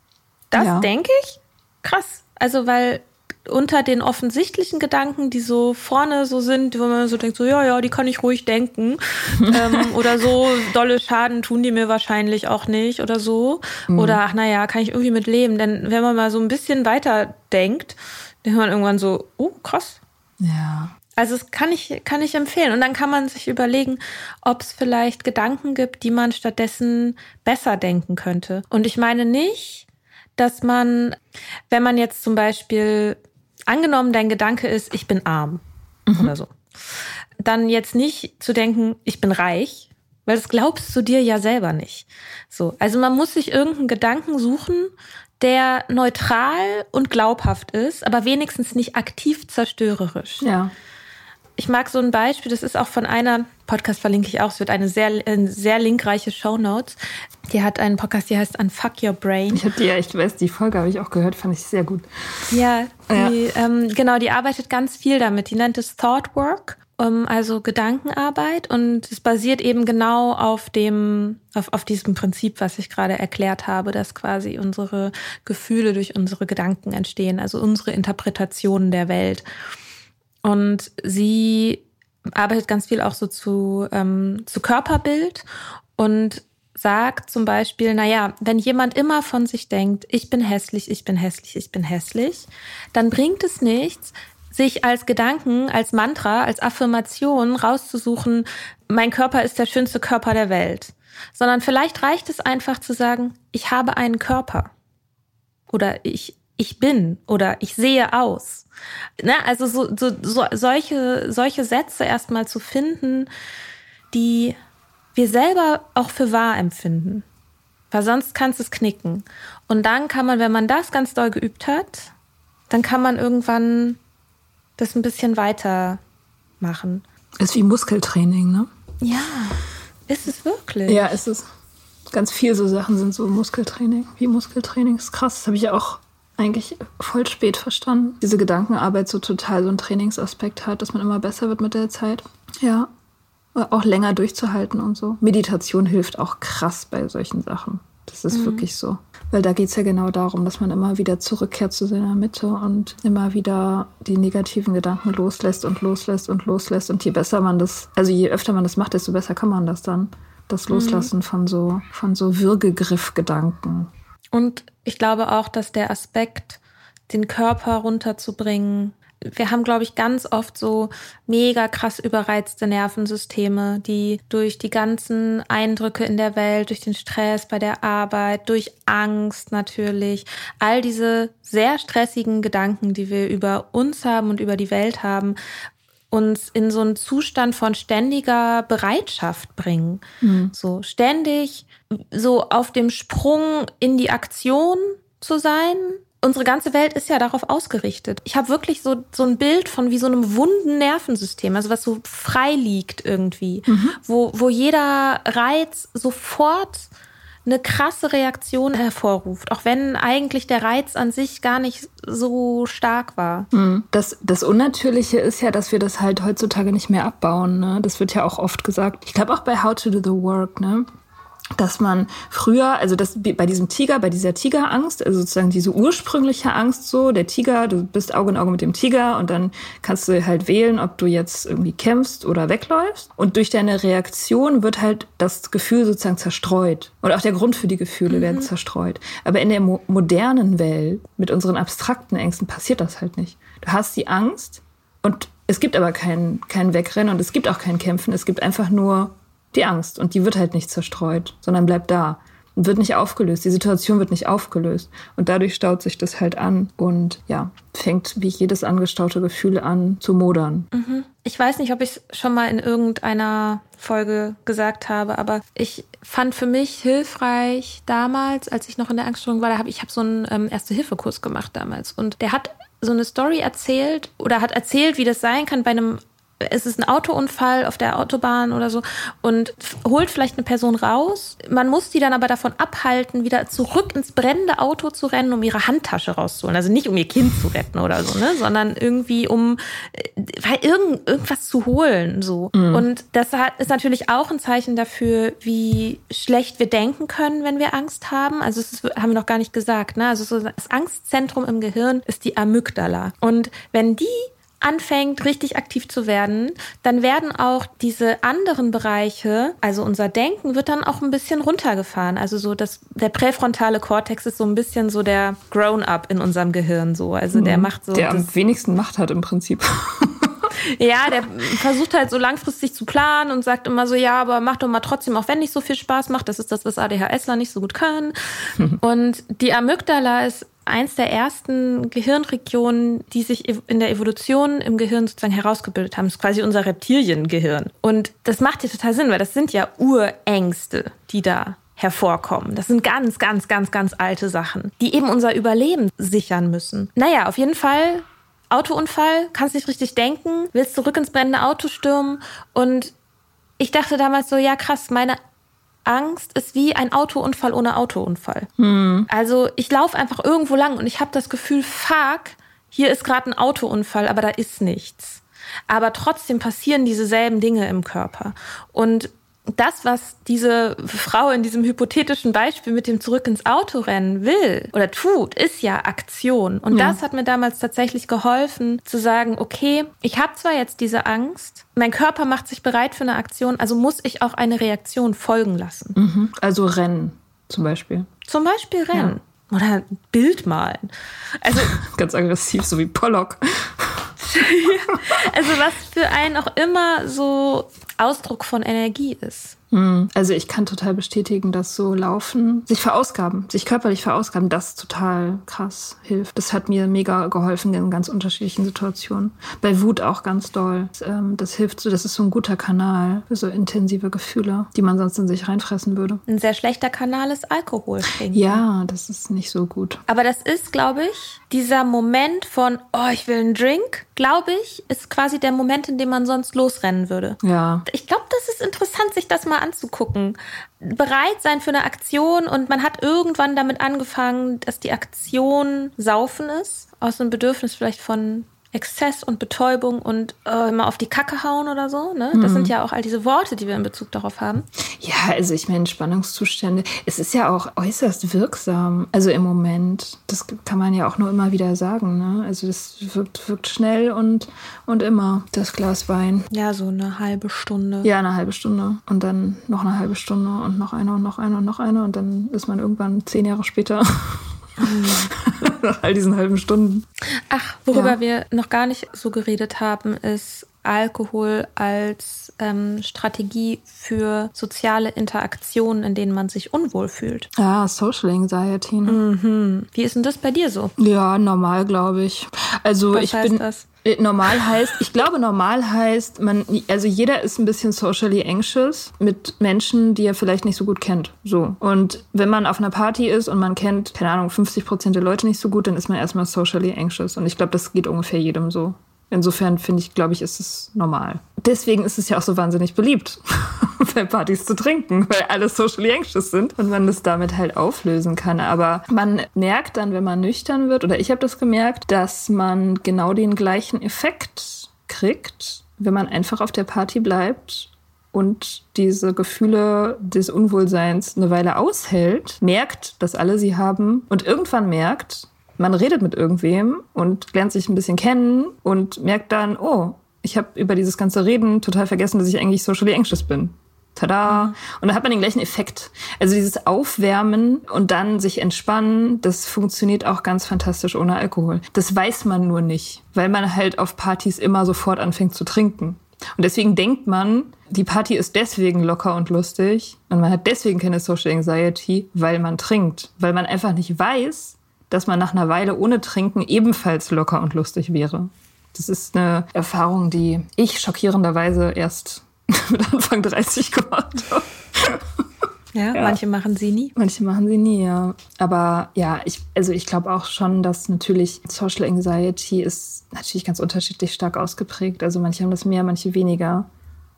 das ja. denke ich? Krass. Also, weil unter den offensichtlichen Gedanken, die so vorne so sind, wo man so denkt, so ja, ja, die kann ich ruhig denken. ähm, oder so dolle Schaden tun die mir wahrscheinlich auch nicht oder so. Mhm. Oder ach naja, kann ich irgendwie mit leben. Denn wenn man mal so ein bisschen weiter denkt, denkt man irgendwann so, oh, krass. Ja. Also das kann ich, kann ich empfehlen. Und dann kann man sich überlegen, ob es vielleicht Gedanken gibt, die man stattdessen besser denken könnte. Und ich meine nicht, dass man, wenn man jetzt zum Beispiel angenommen, dein Gedanke ist, ich bin arm mhm. oder so, dann jetzt nicht zu denken, ich bin reich, weil das glaubst du dir ja selber nicht. So, also man muss sich irgendeinen Gedanken suchen, der neutral und glaubhaft ist, aber wenigstens nicht aktiv zerstörerisch. Ja. Ich mag so ein Beispiel, das ist auch von einer, Podcast verlinke ich auch, es wird eine sehr, sehr linkreiche Show Notes. Die hat einen Podcast, die heißt Unfuck Your Brain. Ich habe die ja, ich weiß, die Folge habe ich auch gehört, fand ich sehr gut. Ja, die, ja. Ähm, genau, die arbeitet ganz viel damit. Die nennt es Thought Work, also Gedankenarbeit. Und es basiert eben genau auf dem, auf, auf diesem Prinzip, was ich gerade erklärt habe, dass quasi unsere Gefühle durch unsere Gedanken entstehen, also unsere Interpretationen der Welt. Und sie arbeitet ganz viel auch so zu, ähm, zu Körperbild und sagt zum Beispiel, naja, wenn jemand immer von sich denkt, ich bin hässlich, ich bin hässlich, ich bin hässlich, dann bringt es nichts, sich als Gedanken, als Mantra, als Affirmation rauszusuchen, mein Körper ist der schönste Körper der Welt. sondern vielleicht reicht es einfach zu sagen, ich habe einen Körper oder ich, ich bin oder ich sehe aus. Ne? Also so, so, so, solche, solche Sätze erstmal zu finden, die wir selber auch für wahr empfinden. Weil sonst kannst du es knicken. Und dann kann man, wenn man das ganz doll geübt hat, dann kann man irgendwann das ein bisschen weiter machen. Ist wie Muskeltraining, ne? Ja, ist es wirklich. Ja, ist es. Ganz viel so Sachen sind so Muskeltraining. Wie Muskeltraining ist krass. Das habe ich ja auch eigentlich voll spät verstanden. Diese Gedankenarbeit so total so einen Trainingsaspekt hat, dass man immer besser wird mit der Zeit. Ja. Auch länger durchzuhalten und so. Meditation hilft auch krass bei solchen Sachen. Das ist mhm. wirklich so. Weil da geht es ja genau darum, dass man immer wieder zurückkehrt zu seiner Mitte und immer wieder die negativen Gedanken loslässt und loslässt und loslässt. Und je besser man das, also je öfter man das macht, desto besser kann man das dann. Das mhm. Loslassen mhm. von so, von so Würgegriffgedanken. Und ich glaube auch, dass der Aspekt, den Körper runterzubringen, wir haben, glaube ich, ganz oft so mega krass überreizte Nervensysteme, die durch die ganzen Eindrücke in der Welt, durch den Stress bei der Arbeit, durch Angst natürlich, all diese sehr stressigen Gedanken, die wir über uns haben und über die Welt haben, uns in so einen Zustand von ständiger Bereitschaft bringen. Mhm. So ständig so auf dem Sprung in die Aktion zu sein, unsere ganze Welt ist ja darauf ausgerichtet. Ich habe wirklich so, so ein Bild von wie so einem wunden Nervensystem, also was so frei liegt irgendwie, mhm. wo, wo jeder Reiz sofort eine krasse Reaktion hervorruft, auch wenn eigentlich der Reiz an sich gar nicht so stark war. Mhm. Das, das Unnatürliche ist ja, dass wir das halt heutzutage nicht mehr abbauen. Ne? Das wird ja auch oft gesagt. Ich glaube auch bei How to Do the Work, ne? Dass man früher, also das bei diesem Tiger, bei dieser Tigerangst, also sozusagen diese ursprüngliche Angst so, der Tiger, du bist Auge in Auge mit dem Tiger und dann kannst du halt wählen, ob du jetzt irgendwie kämpfst oder wegläufst. Und durch deine Reaktion wird halt das Gefühl sozusagen zerstreut. Und auch der Grund für die Gefühle mhm. werden zerstreut. Aber in der mo modernen Welt mit unseren abstrakten Ängsten passiert das halt nicht. Du hast die Angst und es gibt aber kein, kein Wegrennen und es gibt auch kein Kämpfen. Es gibt einfach nur die Angst. Und die wird halt nicht zerstreut, sondern bleibt da und wird nicht aufgelöst. Die Situation wird nicht aufgelöst. Und dadurch staut sich das halt an und ja, fängt wie jedes angestaute Gefühl an zu modern. Mhm. Ich weiß nicht, ob ich es schon mal in irgendeiner Folge gesagt habe, aber ich fand für mich hilfreich damals, als ich noch in der Angststörung war, da hab, ich habe so einen ähm, Erste-Hilfe-Kurs gemacht damals und der hat so eine Story erzählt oder hat erzählt, wie das sein kann bei einem es ist ein Autounfall auf der Autobahn oder so und holt vielleicht eine Person raus. Man muss die dann aber davon abhalten, wieder zurück ins brennende Auto zu rennen, um ihre Handtasche rauszuholen. Also nicht um ihr Kind zu retten oder so, ne, sondern irgendwie um äh, weil irgend, irgendwas zu holen so. Mhm. Und das hat, ist natürlich auch ein Zeichen dafür, wie schlecht wir denken können, wenn wir Angst haben. Also das haben wir noch gar nicht gesagt, ne? Also so das Angstzentrum im Gehirn ist die Amygdala und wenn die anfängt, richtig aktiv zu werden, dann werden auch diese anderen Bereiche, also unser Denken, wird dann auch ein bisschen runtergefahren. Also so dass der präfrontale Kortex ist so ein bisschen so der Grown-up in unserem Gehirn so. Also der mhm. macht so. Der am wenigsten Macht hat im Prinzip. Ja, der versucht halt so langfristig zu planen und sagt immer so, ja, aber mach doch mal trotzdem, auch wenn nicht so viel Spaß macht. Das ist das, was ADHSler nicht so gut können. Und die Amygdala ist eins der ersten Gehirnregionen, die sich in der Evolution im Gehirn sozusagen herausgebildet haben. Das ist quasi unser Reptiliengehirn. Und das macht ja total Sinn, weil das sind ja Urängste, die da hervorkommen. Das sind ganz, ganz, ganz, ganz alte Sachen, die eben unser Überleben sichern müssen. Naja, auf jeden Fall Autounfall, kannst nicht richtig denken, willst zurück ins brennende Auto stürmen und ich dachte damals so, ja krass, meine Angst ist wie ein Autounfall ohne Autounfall. Hm. Also ich laufe einfach irgendwo lang und ich habe das Gefühl, fuck, hier ist gerade ein Autounfall, aber da ist nichts. Aber trotzdem passieren dieselben Dinge im Körper. Und das, was diese Frau in diesem hypothetischen Beispiel mit dem Zurück ins Auto rennen will oder tut, ist ja Aktion. Und ja. das hat mir damals tatsächlich geholfen, zu sagen, okay, ich habe zwar jetzt diese Angst, mein Körper macht sich bereit für eine Aktion, also muss ich auch eine Reaktion folgen lassen. Mhm. Also rennen zum Beispiel. Zum Beispiel rennen. Ja. Oder Bild malen. Also ganz aggressiv, so wie Pollock. also was für einen auch immer so Ausdruck von Energie ist. Hm. Also ich kann total bestätigen, dass so Laufen, sich verausgaben, sich körperlich verausgaben, das total krass hilft. Das hat mir mega geholfen in ganz unterschiedlichen Situationen. Bei Wut auch ganz doll. Das, ähm, das hilft so, das ist so ein guter Kanal für so intensive Gefühle, die man sonst in sich reinfressen würde. Ein sehr schlechter Kanal ist Alkohol trinken. Ja, das ist nicht so gut. Aber das ist, glaube ich, dieser Moment von, oh, ich will einen Drink, glaube ich, ist quasi der Moment, in dem man sonst losrennen würde. Ja. Ich glaube, das ist interessant, sich das mal anzugucken. Bereit sein für eine Aktion und man hat irgendwann damit angefangen, dass die Aktion Saufen ist, aus einem Bedürfnis vielleicht von Exzess und Betäubung und äh, immer auf die Kacke hauen oder so. Ne? Das mhm. sind ja auch all diese Worte, die wir in Bezug darauf haben. Ja, also ich meine, Spannungszustände, es ist ja auch äußerst wirksam. Also im Moment, das kann man ja auch nur immer wieder sagen. Ne? Also das wirkt, wirkt schnell und, und immer, das Glas Wein. Ja, so eine halbe Stunde. Ja, eine halbe Stunde. Und dann noch eine halbe Stunde und noch eine und noch eine und noch eine. Und dann ist man irgendwann zehn Jahre später Nach all diesen halben Stunden. Ach, worüber ja. wir noch gar nicht so geredet haben, ist Alkohol als ähm, Strategie für soziale Interaktionen, in denen man sich unwohl fühlt. Ah, Social Anxiety. Ne? Mhm. Wie ist denn das bei dir so? Ja, normal, glaube ich. Also Was ich heißt bin. Das? Äh, normal heißt, ich glaube, normal heißt, man, also jeder ist ein bisschen socially anxious mit Menschen, die er vielleicht nicht so gut kennt. So. Und wenn man auf einer Party ist und man kennt, keine Ahnung, 50 Prozent der Leute nicht so gut, dann ist man erstmal socially anxious. Und ich glaube, das geht ungefähr jedem so. Insofern finde ich, glaube ich, ist es normal. Deswegen ist es ja auch so wahnsinnig beliebt, bei Partys zu trinken, weil alle socially anxious sind und man das damit halt auflösen kann. Aber man merkt dann, wenn man nüchtern wird, oder ich habe das gemerkt, dass man genau den gleichen Effekt kriegt, wenn man einfach auf der Party bleibt und diese Gefühle des Unwohlseins eine Weile aushält, merkt, dass alle sie haben und irgendwann merkt, man redet mit irgendwem und lernt sich ein bisschen kennen und merkt dann, oh, ich habe über dieses ganze Reden total vergessen, dass ich eigentlich socially anxious bin. Tada! Mhm. Und dann hat man den gleichen Effekt. Also dieses Aufwärmen und dann sich entspannen, das funktioniert auch ganz fantastisch ohne Alkohol. Das weiß man nur nicht, weil man halt auf Partys immer sofort anfängt zu trinken. Und deswegen denkt man, die Party ist deswegen locker und lustig und man hat deswegen keine Social Anxiety, weil man trinkt. Weil man einfach nicht weiß, dass man nach einer Weile ohne Trinken ebenfalls locker und lustig wäre. Das ist eine Erfahrung, die ich schockierenderweise erst mit Anfang 30 gemacht habe. Ja, ja, manche machen sie nie. Manche machen sie nie, ja. Aber ja, ich, also ich glaube auch schon, dass natürlich Social Anxiety ist natürlich ganz unterschiedlich stark ausgeprägt. Also manche haben das mehr, manche weniger.